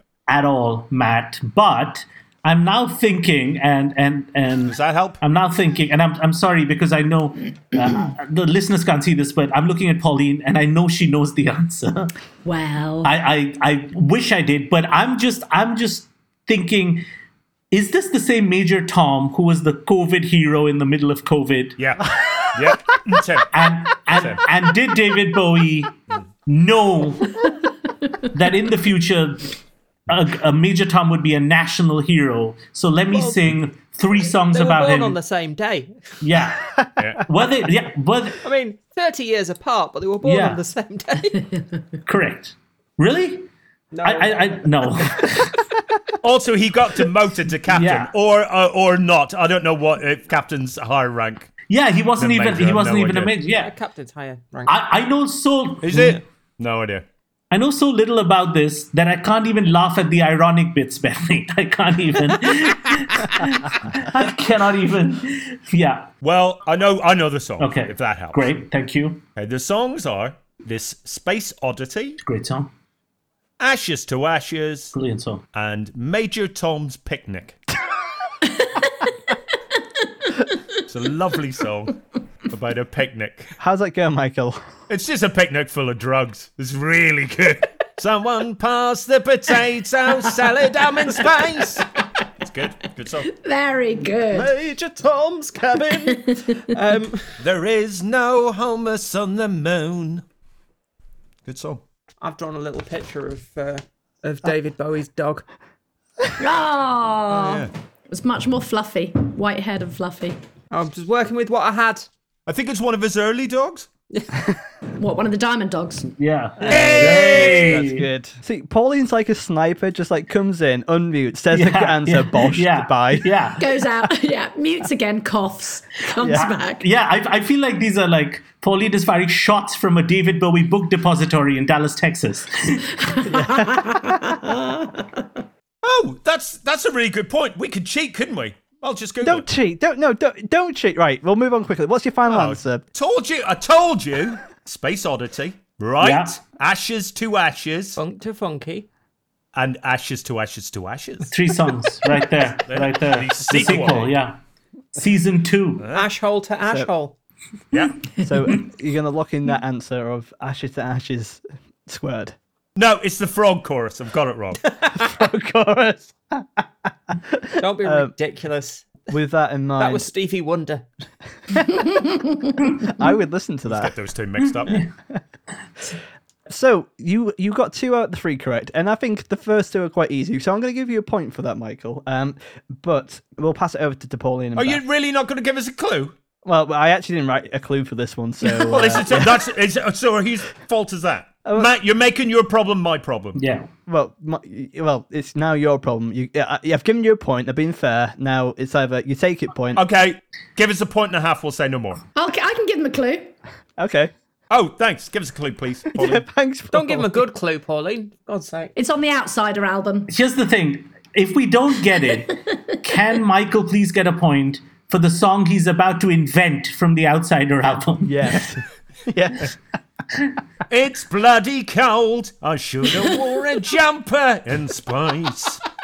at all, Matt, but I'm now thinking, and and and Does that help? I'm now thinking, and I'm I'm sorry because I know uh, the listeners can't see this, but I'm looking at Pauline, and I know she knows the answer. Well, I, I I wish I did, but I'm just I'm just thinking, is this the same Major Tom who was the COVID hero in the middle of COVID? Yeah. yeah. Tim. And and, and did David Bowie know that in the future a, a Major Tom would be a national hero? So let me sing three songs They were about born him. on the same day. yeah. Yeah. Whether yeah, but I mean, 30 years apart, but they were born Yeah. on the same day. correct. Really? No, I, I, I no. Also, he got demoted to captain, Yeah. or uh, or not. I don't know what if captain's a higher rank. Yeah, he wasn't The even Major, he wasn't no even a idea. major. Yeah. captain's higher rank. I, I know so Is it? Mm. No idea. I know so little about this that I can't even laugh at the ironic bits, Bentley. I can't even. I cannot even. Yeah. Well, I know I know the song. Okay. If that helps. Great. Thank you. Okay, the songs are this Space Oddity, Great song. Ashes to Ashes, Brilliant song. and Major Tom's Picnic. it's a lovely song about a picnic. How's that go, Michael? It's just a picnic full of drugs. It's really good. Someone pass the potato salad. I'm in space. It's good. Good song. very good. Major Tom's cabin. um, There is no Homus on the moon. Good song. I've drawn a little picture of uh, of David Bowie's dog. Ah, It was much more fluffy, white haired and fluffy. I'm just working with what I had. I think it's one of his early dogs. What, one of the diamond dogs? Yeah. That's good. See, Pauline's like a sniper, just like comes in, unmutes, says the answer, bosh, yeah. goodbye. Yeah. Goes out, yeah, mutes again, coughs, comes back. Yeah, I, I feel like these are like Pauline is firing shots from a David Bowie book depository in Dallas, Texas. Oh, that's that's a really good point. We could cheat, couldn't we? I'll just Google. Don't cheat. Don't no. Don't don't cheat. Right. We'll move on quickly. What's your final Oh, answer? Told you. I told you. Space Oddity. Right. Yeah. Oh. Ashes to ashes. Funk to funky. And ashes to ashes to ashes. Three songs right there. Right there. The sequel. Uh-huh. yeah. Season two. Ash hole to ash hole. Yeah. So you're gonna lock in that answer of ashes to ashes squared. No, it's the frog chorus. I've got it wrong. Of course. Don't be ridiculous. With that in mind, That was Stevie Wonder. I would listen to that. Get those two mixed up. So you you got two out of the three correct, and I think the first two are quite easy. So I'm going to give you a point for that, Michael. Um, but we'll pass it over to, to Pauline. And Are back. you really not going to give us a clue? Well, I actually didn't write a clue for this one, so Well, uh, it's, it's, that's, it's, so whose fault is that? Matt, you're making your problem my problem. Yeah. well, my, well, it's now your problem. You, I, I've given you a point. I've been fair. Now it's either you take it point. Okay, give us a point and a half. We'll say no more. Okay, I can give them a clue. Okay, Oh, thanks. Give us a clue, please. Pauline. thanks. Don't give him a Paul. good clue, Pauline. For God's sake. It's on the Outsider album. here's the thing if we don't get it can michael please get a point for the song he's about to invent from the outsider album Yes, yes. It's bloody cold. I should have wore a jumper in space.